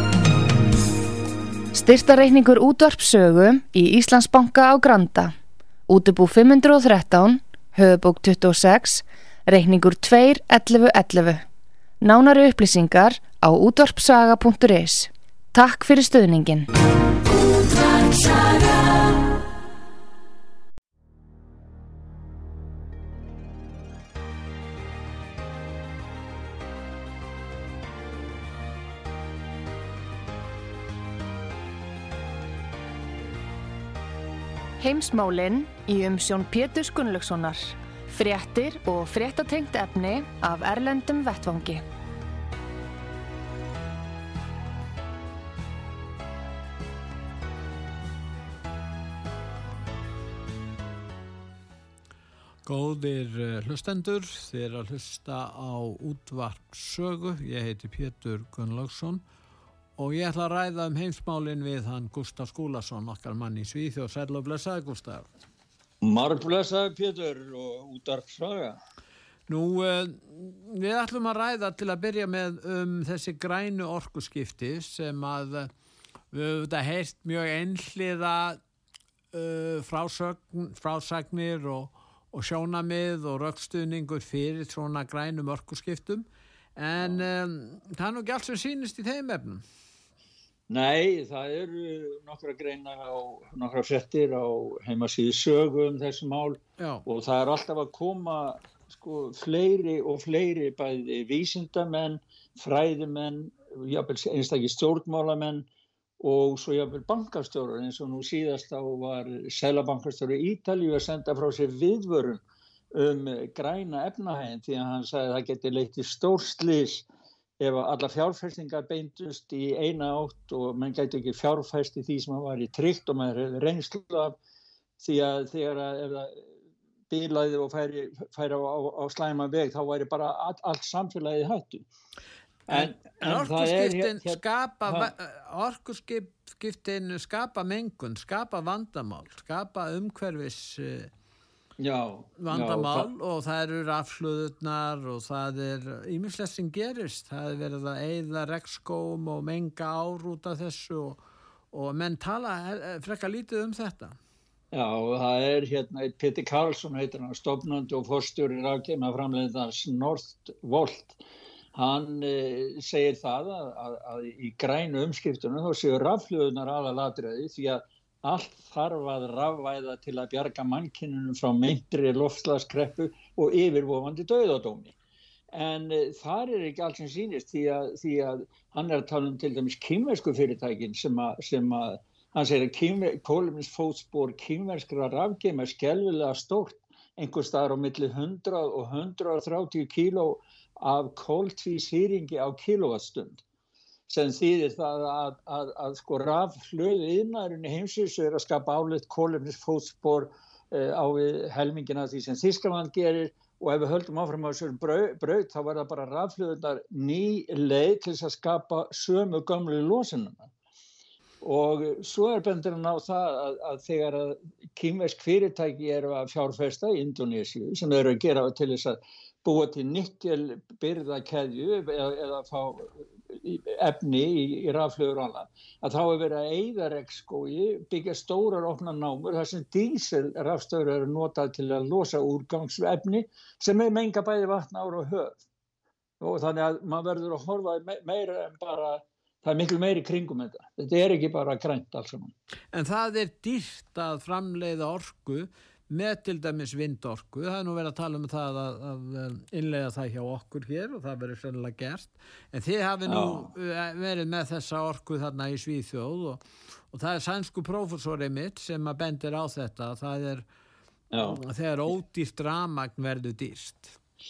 Styrtareikningur útvarpsögu í Íslandsbanka á Granda. Útubú 513, höfubók 26, reikningur 2.11.11. Nánari upplýsingar á útvarpsaga.is. Takk fyrir stöðningin. Heimsmálinn í umsjón Pétur Gunnlaugssonar. Fréttir og fréttatengt efni af Erlendum Vettvangi. Góðir eh, hlustendur, þið er að hlusta á útvarp sögu. Ég heiti Pétur Gunnlaugsson og ég ætla að ræða um heimsmálinn við hann Gustaf Skúlason, okkar mann í Svíþjóð. Sæl og blessaði, Gustaf. Marg blessaði, Pétur, og útarp saga. Nú, uh, við ætlum að ræða til að byrja með um þessi grænu orkuskipti sem að uh, við höfum þetta heilt mjög einhliða uh, frásagnir og, og sjónamið og raukstuðningur fyrir svona grænum orkuskiptum en um, það er nú ekki allt sem sínist í þeim efnum. Nei, það eru nokkra greina á nokkra frettir á heimasíðu sögu um þessu mál Já. og það er alltaf að koma sko fleiri og fleiri bæði vísindamenn, fræðimenn, einstaklega stjórnmálamenn og svo jáfnvel bankastjórar eins og nú síðast á var selabankastjóri Ítalju að senda frá sér viðvörun um græna efnahægin því að hann sagði að það geti leitt í stórslis ef alla fjárfæstingar beintust í eina átt og mann gæti ekki fjárfæst í því sem var í tryggt og maður reynslu af því að þegar að ef það bílaði og færi, færi á, á, á slæma veg þá væri bara all, allt samfélagið hættu. En, en orkurskiptin hér, skapa orkurskiptin skapa mengun, skapa vandamál skapa umhverfis já, vandamál já, og það eru rafsluðurnar og það er ímislegt sem gerist. Það er verið að eigða rekskóm og menga ár út af þessu og, og menn tala frekka lítið um þetta. Já, það er hérna Petti Karlsson heitir hann stofnandi og fórstjóri rákema framleiðans Northvolt hann eh, segir það að, að, að í grænu umskiptunum þá séu rafluðunar aðalatriði því að allt þarf að rafvæða til að bjarga mannkinnunum frá meintri loftslagskreppu og yfirvofandi döðadómi. En e, þar er ekki allt sem sýnist því að, því að hann er að tala um til dæmis kýmversku fyrirtækin sem að, sem að hann segir að kóluminsfótspor kýmverskra rafgeima er skjálfilega stórt einhver staðar á milli 100 og 130 kíló af kóltvísýringi á kílóvattstund sem þýðir það að, að, að sko rafhlöðu yðnaðurinn í heimsvísu er að skapa áleitt kólefnisfótspor uh, á helmingina því sem Þískaland gerir. Og ef við höldum áfram á þessu braut þá var það bara rafhlöðunar ný leið til að skapa sömu gamlu lósununa og svo er bendurinn á það að, að þegar að kýmversk fyrirtæki eru að fjárfesta í Indonésiu sem eru að gera til þess að búa til nikkel byrðakeðju eða, eða fá efni í, í raflögur og annað að þá er verið að eigða regnskói byggja stórar opna námur þar sem dísel rafstöður eru notað til að losa úrgangsefni sem er menga bæði vatn ára og höf. Og þannig að maður verður að horfa meira en bara það er miklu meiri kringum þetta. Þetta er ekki bara grænt alls saman. En það er dýrt að framleiða orgu með til dæmis vindorku, það er nú verið að tala um það að, að innlega það hjá okkur hér og það verið sennilega gert. En þið hafi nú Já. verið með þessa orku þarna í Svíþjóð og, og það er sænsku prófessorið mitt sem að bendir á þetta. Það er þegar ódýrt ramagn verður dýrst